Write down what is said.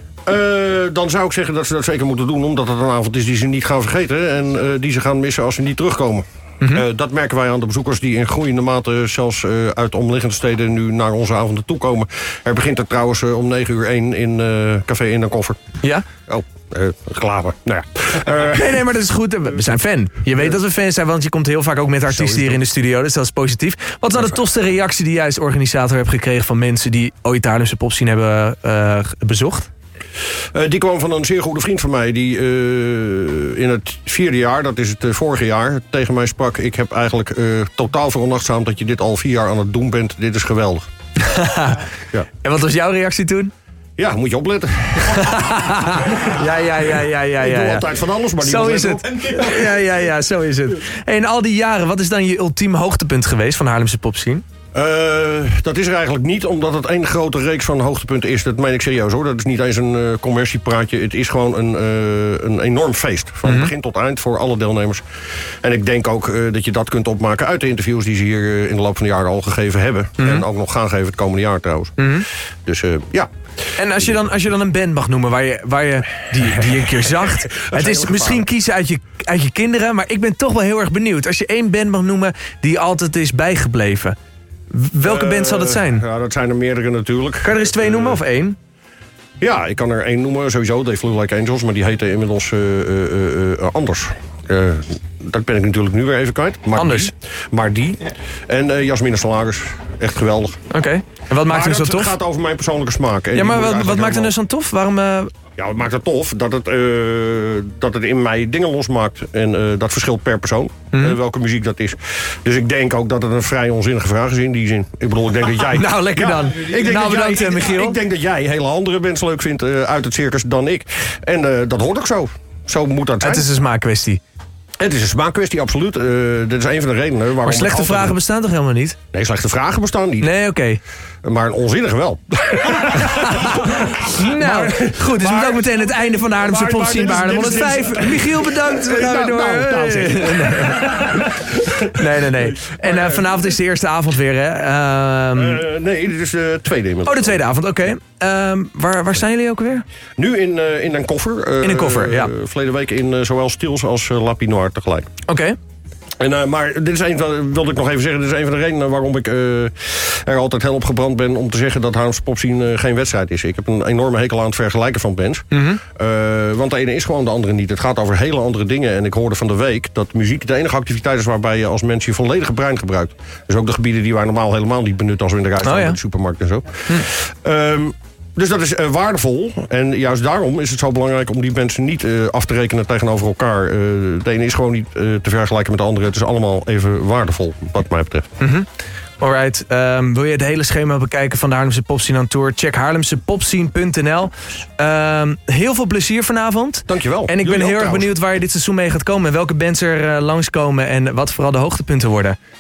Eh, dan zou ik zeggen dat ze dat zeker moeten doen, omdat het een avond is die ze niet gaan vergeten en eh, die ze gaan missen als ze niet terugkomen. Eh, dat merken wij aan de bezoekers die in groeiende mate zelfs eh, uit omliggende steden nu naar onze avonden toekomen. Er begint er trouwens eh, om 9 uur 1 in eh, Café In en Koffer. Ja? Oh, eh glaber. Nou ja. Eh, Nee, nee, maar dat is goed. We we zijn fan. Je weet dat we fan zijn, want je komt heel vaak ook met artiesten hier in de studio. Dus dat is positief. Wat is nou de tofste reactie die jij als organisator hebt gekregen van mensen die ooit de Haarlemse popscene hebben eh, bezocht? Eh, die kwam van een zeer goede vriend van mij. Die eh, in het vierde jaar, dat is het eh, vorige jaar, tegen mij sprak... ik heb eigenlijk eh, totaal veronachtzaamd dat je dit al vier jaar aan het doen bent. Dit is geweldig. En wat was jouw reactie toen? Ja, moet je opletten. Ja, ja, ja, ja, ja. ik ja, doe ja. altijd van alles, maar die Zo moet is letten het. Ja, ja, ja, zo is het. Hey, in al die jaren, wat is dan je ultiem hoogtepunt geweest van Haarlemse popscene? op. Eh, dat is er eigenlijk niet, omdat het één grote reeks van hoogtepunten is. Dat meen ik serieus hoor. Dat is niet eens een eh, commerciepraatje. Het is gewoon een, eh, een enorm feest. Van Mhm. begin tot eind voor alle deelnemers. En ik denk ook eh, dat je dat kunt opmaken uit de interviews... die ze hier eh, in de loop van de jaren al gegeven hebben. Mhm. En ook nog gaan geven het komende jaar trouwens. Dus eh, ja, En als je dan, als je dan een band mag noemen waar je, waar je die, die je een keer zag. Het is misschien kiezen uit je, uit je kinderen, maar ik ben toch wel heel erg benieuwd. Als je één band mag noemen die je altijd is bijgebleven. w- Welke band zal dat Eh, zijn? Ja, dat zijn er meerdere natuurlijk. Kan je er eens twee noemen of één? Ja, ik kan er één noemen. Sowieso, They Flew Like Angels. Maar die heette inmiddels eh, eh, eh, eh, anders. Eh, dat ben ik natuurlijk nu weer even kwijt. Maar Anders. Die, maar die. En eh Jasmine Salagers. Echt geweldig. Oké. En wat maakt maar hem zo dat tof? gaat over mijn persoonlijke smaak. En Ja, die maar moet ik wat, wat eigenlijk maakt hem helemaal- nou zo tof? Waarom. eh, Ja, wat maakt het tof? Dat het, eh, dat het in mij dingen losmaakt. En eh, dat verschilt per persoon. eh, Mhm. welke muziek dat is. Dus ik denk ook dat het een vrij onzinnige vraag is in die zin. Ik bedoel, ik denk dat jij... Nou, lekker dan. Nou, dat bedankt, jij, eh, Michiel. Ik denk dat jij hele andere mensen leuk vindt eh, uit het circus dan ik. En eh, dat hoort ook zo. Zo moet dat zijn. het is een smaakkwestie. een smaakkwestie, absoluut. Eh, dit is een van de redenen waarom... Maar ik slechte altijd- vragen bestaan toch helemaal niet? Nee, slechte vragen bestaan niet. Nee, oké. Maar een onzinnige wel. Nou, goed, dus maar- moet ook meteen het einde van de Haarlemse maar- pop maar zien dit bij is- Haarlem dit is- 105. Michiel, bedankt. We gaan weer Nou, door. nou, nou, zeg. Nee, nee, nee. En eh, vanavond is de eerste avond weer, hè? Ehm, Eh, nee, dit is de tweede inmiddels. oh, de tweede avond, oké. Ehm, waar, waar zijn jullie ook weer? Nu in, eh, in een koffer. eh, In een koffer, ja. eh, verleden week in eh, zowel Stils als eh, Lapinoir tegelijk. Oké. En, eh, maar dit is een van, wilde ik nog even zeggen, dit is een van de redenen waarom ik eh, er altijd heel op gebrand ben om te zeggen dat Haarlemse popscene eh, geen wedstrijd is. Ik heb een enorme hekel aan het vergelijken van bands. Mhm. Eh, want de ene is gewoon de andere niet. Het gaat over hele andere dingen. En ik hoorde van de week dat muziek de enige activiteit is waarbij je als mens je volledige brein gebruikt. Dus ook de gebieden die wij normaal helemaal niet benutten als we in de rij staan Oh ja. bij de supermarkt en zo. Ehm, dus dat is eh, waardevol. En juist daarom is het zo belangrijk om die mensen niet eh, af te rekenen tegenover elkaar. Eh, de ene is gewoon niet eh, te vergelijken met de andere. Het is allemaal even waardevol, wat mij betreft. Alright, ehm, wil je het hele schema bekijken van de Haarlemse Popscene aan Tour? Check haarlemsepopscene.nl. Ehm, heel veel plezier vanavond. Dankjewel. En ik ben Jullie ook heel erg trouwens. benieuwd waar je dit seizoen mee gaat komen. En welke bands er eh, langskomen en wat vooral de hoogtepunten worden.